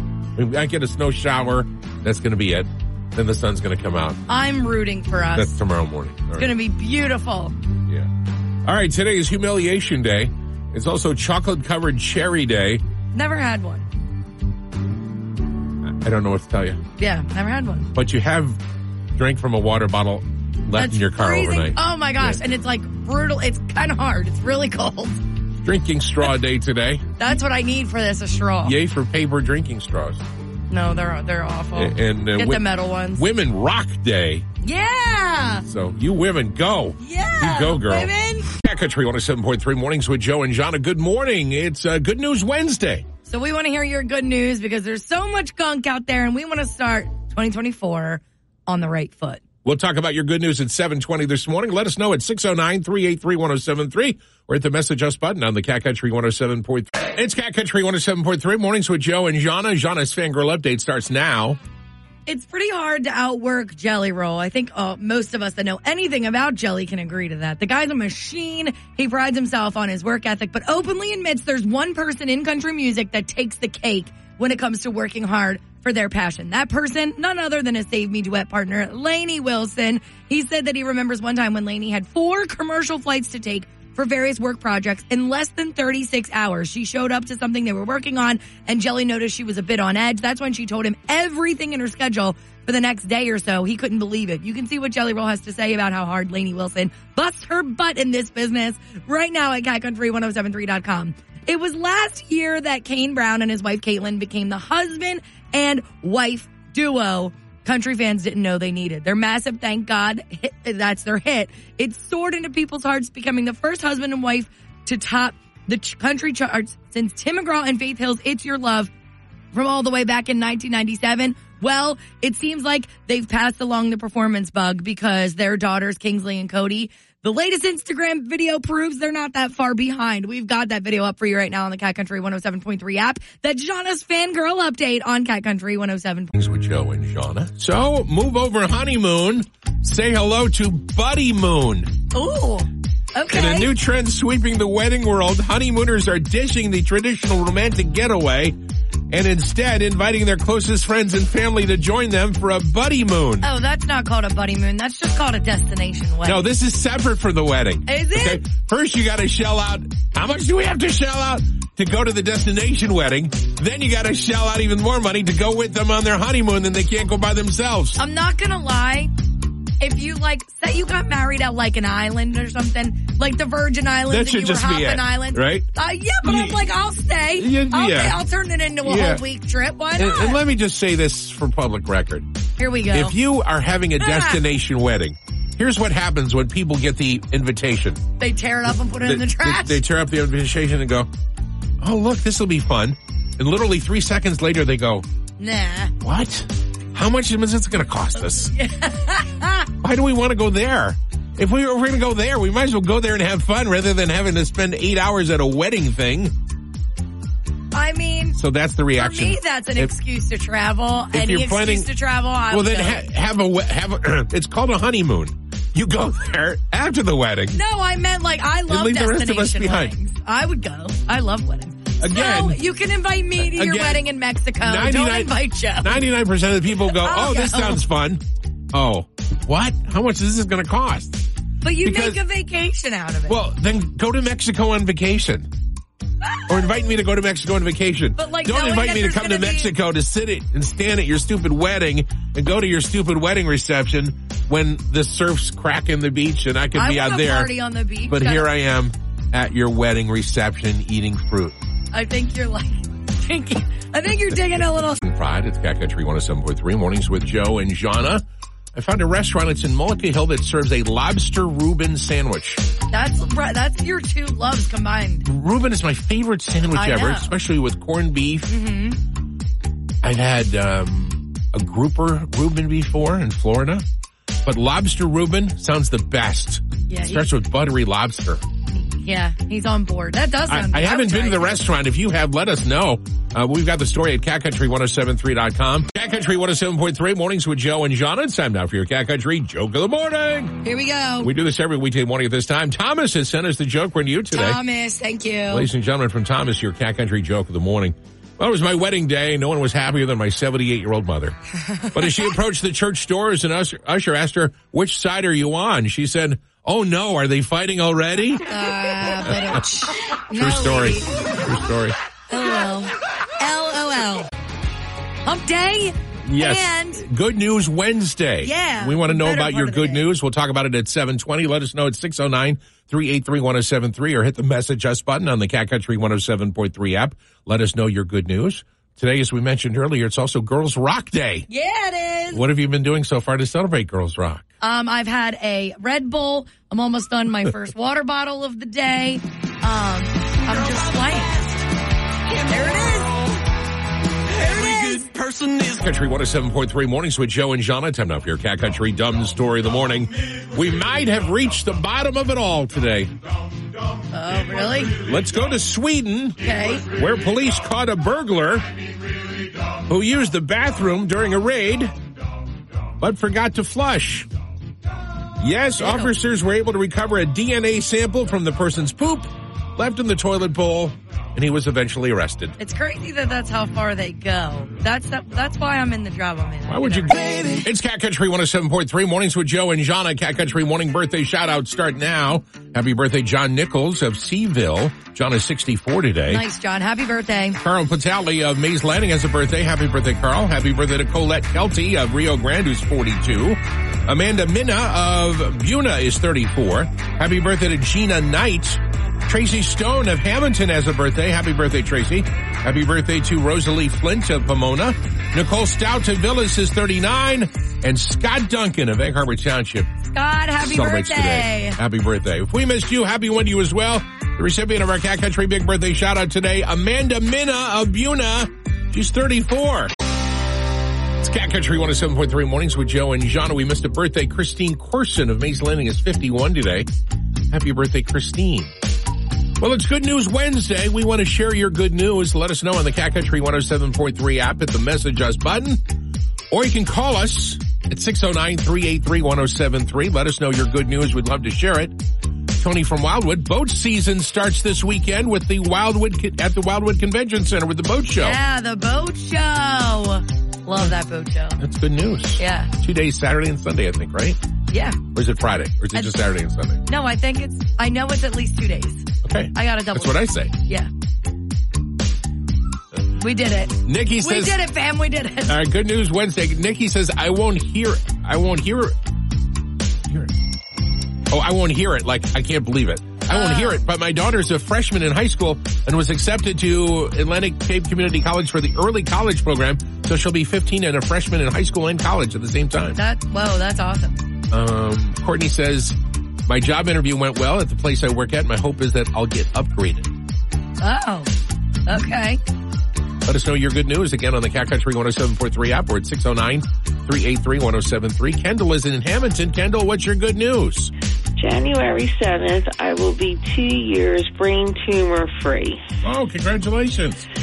We might get a snow shower. That's going to be it. Then the sun's going to come out. I'm rooting for us. That's tomorrow morning. All it's right. going to be beautiful. yeah. All right. Today is Humiliation Day. It's also Chocolate Covered Cherry Day. Never had one. I don't know what to tell you, Yeah, never had one. but you have drank from a water bottle left That's in your car freezing. overnight. Oh my gosh. Yeah. And it's like brutal. It's kind of hard. It's really cold. Drinking straw day today. That's what I need for this, a straw. Yay for paper drinking straws. No, they're they're awful. A- and, uh, Oh. Get wi- the metal ones. Women Rock Day. yeah. So you women go. Yeah. You go, girl. Women. Cat Country 107.3 Mornings with Joe and Jonna. Good morning. It's uh, Good News Wednesday. So we want to hear your good news because there's so much gunk out there and we want to start 2024 on the right foot. We'll talk about your good news at 720 this morning. Let us know at 609-383-1073 or at the Message Us button on the Cat Country 107.3. It's Cat Country 107.3 Mornings with Joe and Jonna. Jonna's Fangirl Update starts now. It's pretty hard to outwork Jelly Roll. I think uh, most of us that know anything about Jelly can agree to that. The guy's a machine. He prides himself on his work ethic, but openly admits there's one person in country music that takes the cake when it comes to working hard for their passion. That person, none other than his Save Me duet partner, Lainey Wilson. He said that he remembers one time when Lainey had four commercial flights to take for various work projects in less than 36 hours. She showed up to something they were working on, and Jelly noticed she was a bit on edge. That's when she told him everything in her schedule for the next day or so. He couldn't believe it. You can see what Jelly Roll has to say about how hard Lainey Wilson busts her butt in this business right now at catcountry1073.com. It was last year that Kane Brown and his wife Caitlin became the husband and wife duo country fans didn't know they needed. Their massive thank God, hit, that's their hit. It soared into people's hearts, becoming the first husband and wife to top the ch- country charts since Tim McGraw and Faith Hill's It's Your Love from all the way back in 1997. Well, it seems like they've passed along the performance bug because their daughters, Kingsley and Cody, the latest Instagram video proves they're not that far behind. We've got that video up for you right now on the Cat Country 107.3 app. That's Jana's fangirl update on Cat Country 107. Mornings with Joe and Jonna. So move over honeymoon. Say hello to Buddy Moon. Ooh. Okay. In a new trend sweeping the wedding world, honeymooners are dishing the traditional romantic getaway and instead inviting their closest friends and family to join them for a buddy moon. oh, that's not called a buddy moon. That's just called a destination wedding. No, this is separate from the wedding. Is it? First you gotta shell out, how much do we have to shell out to go to the destination wedding? Then you gotta shell out even more money to go with them on their honeymoon then they can't go by themselves. I'm not gonna lie. If you like, say you got married at like an island or something, like the Virgin Islands, That and should you just were be hopping it, islands, right? Uh, yeah, but I'm Yeah. like, I'll stay. Yeah, I'll, yeah. stay. I'll turn it into a Yeah. whole week trip. Why And, not? and let me just say this for public record. Here we go. If you are having a Ah. destination wedding, here's what happens when people get the invitation. they tear it up and put it in the they- trash. They, they tear up the invitation and go, "Oh, look, this will be fun." And literally three seconds later, they go, nah. "What? How much is this going to cost us? Why do we want to go there? If we were going to go there, we might as well go there and have fun rather than having to spend eight hours at a wedding thing." I mean, So that's the for reaction. me, that's an If- excuse to travel. if Any you're planning- excuse to travel, I'm Well, then doing. ha- have a we- have a, it's called a honeymoon. You go there after the wedding. No, I meant like I love leave the destination rest of us behind. weddings. I would go. I love weddings. Again- so you can invite me to your Again. wedding in Mexico. Don't 99 invite Joe. 99% of the people go, I'll oh, this go." sounds fun. Oh, what? How much is this going to cost? But you because- make a vacation out of it. Well, then go to Mexico on vacation. Or invite me to go to Mexico on vacation. But, like, Don't knowing invite that me to there's come to gonna be- Mexico to sit it and stand at your stupid wedding and go to your stupid wedding reception when the surf's cracking the beach and I could I be want out to there. party on the beach. But here I am at your wedding reception eating fruit. I think you're like think I think you're digging a little. Fried. It's Cat Country 107.3 Mornings with Joe and Jana. I found a restaurant. It's in Mullica Hill that serves a lobster Reuben sandwich. That's right. That's your two loves combined. Reuben is my favorite sandwich I ever, know. Mm-hmm. especially with corned beef. I've had um, a grouper Reuben before in Florida, but lobster Reuben sounds the best. Yeah, it starts with buttery lobster. Yeah, he's on board. That does I, sound. I would haven't been try to the it. restaurant. If you have, let us know. Uh, we've got the story at catcountry1073.com. Cat Country 107.3 mornings with Joe and John. It's time now for your Cat Country joke of the morning. Here we go. We do this every weekday morning at this time. Thomas has sent us the joke. We're new today. Thomas, thank you. Ladies and gentlemen, from Thomas, your Cat Country joke of the morning. Well, it was my wedding day. No one was happier than my 78 year old mother. But as she approached the church doors, an usher, usher asked her, Which side are you on? She said, Oh no, are they fighting already? Uh, but it- True No, story. lady. True story. LOL. LOL. Hump day. Yes. And good news Wednesday. Yeah, We want to know better about part your of the good day. news. We'll talk about it at 720. Let us know at 609-383-1073 or hit the message us button on the Cat Country 107.3 app. Let us know your good news. Today, as we mentioned earlier, it's also Girls Rock Day. yeah, it is. What have you been doing so far to celebrate Girls Rock? Um, I've had a Red Bull. I'm almost done my first water bottle of the day. Um, I'm just playing. There it Every good person is Country 107.3 Mornings with Joe and Jana. Time now for your Cat Country Dumb Story of the Morning. We might have reached the bottom of it all today. is. Oh, really? Let's go to Sweden. Okay. where police caught a burglar who used the bathroom during a raid but forgot to flush. Yes, officers were able to recover a DNA sample from the person's poop left in the toilet bowl, and he was eventually arrested. It's crazy that that's how far they go. That's that, that's why I'm in the job I'm in. Why would you? It's Cat Country 107.3 Mornings with Joe and Jana. Cat Country Morning Birthday Shout Out start now. Happy birthday, John Nichols of Seaville. John is 64 today. Nice, John. Happy birthday. Carl Patali of Mays Landing uh, has a birthday. Happy birthday, Carl. Happy birthday to Colette Kelty of Rio Grande, who's 42. Amanda Minna of Buna is 34. Happy birthday to Gina Knight. Tracy Stone of Hamilton has a birthday. Happy birthday, Tracy. Happy birthday to Rosalie Flint of Pomona. Nicole Stout of Villas is 39. And Scott Duncan of Egg Harbor Township Scott, happy celebrates birthday. today. Happy birthday. If we missed you, happy one to you as well. The recipient of our Cat Country Big Birthday shout out today, Amanda Minna of Buna. She's 34. It's Cat Country 107.3 Mornings with Joe and Jana. We missed a birthday. Christine Corson of Mays Landing is 51 today. Happy birthday, Christine. Well, it's Good News Wednesday. We want to share your good news. Let us know on the Cat Country 107.3 app at the message us button. Or you can call us at 609-383-1073. Let us know your good news. We'd love to share it. Tony from Wildwood. Boat season starts this weekend with the Wildwood at the Wildwood Convention Center with the boat show. Yeah, the boat show. Love that boat show. That's good news. Yeah. Two days, Saturday and Sunday, I think, right? Yeah. Or is it Friday? Or is it I- just Saturday and Sunday? No, I think it's, I know it's at least two days. Okay. I gotta double That's what I say. Yeah. We did it. Nikki We says, did it, fam. We did it. all right, good news Wednesday. Nikki says, I won't hear it. I won't hear it. Hear it. Oh, I won't hear it. Like, I can't believe it. I won't Oh. hear it. But my daughter's a freshman in high school and was accepted to Atlantic Cape Community College for the early college program. So she'll be 15 and a freshman in high school and college at the same time. That, whoa, that's awesome. Um, Courtney says, my job interview went well at the place I work at. My hope is that I'll get upgraded. Oh, okay. Let us know your good news again on the Cat Country 107.3 app or at 609-383-1073. Kendall is in Hamilton. Kendall, what's your good news? January 7th, I will be two years brain tumor free. Oh, congratulations.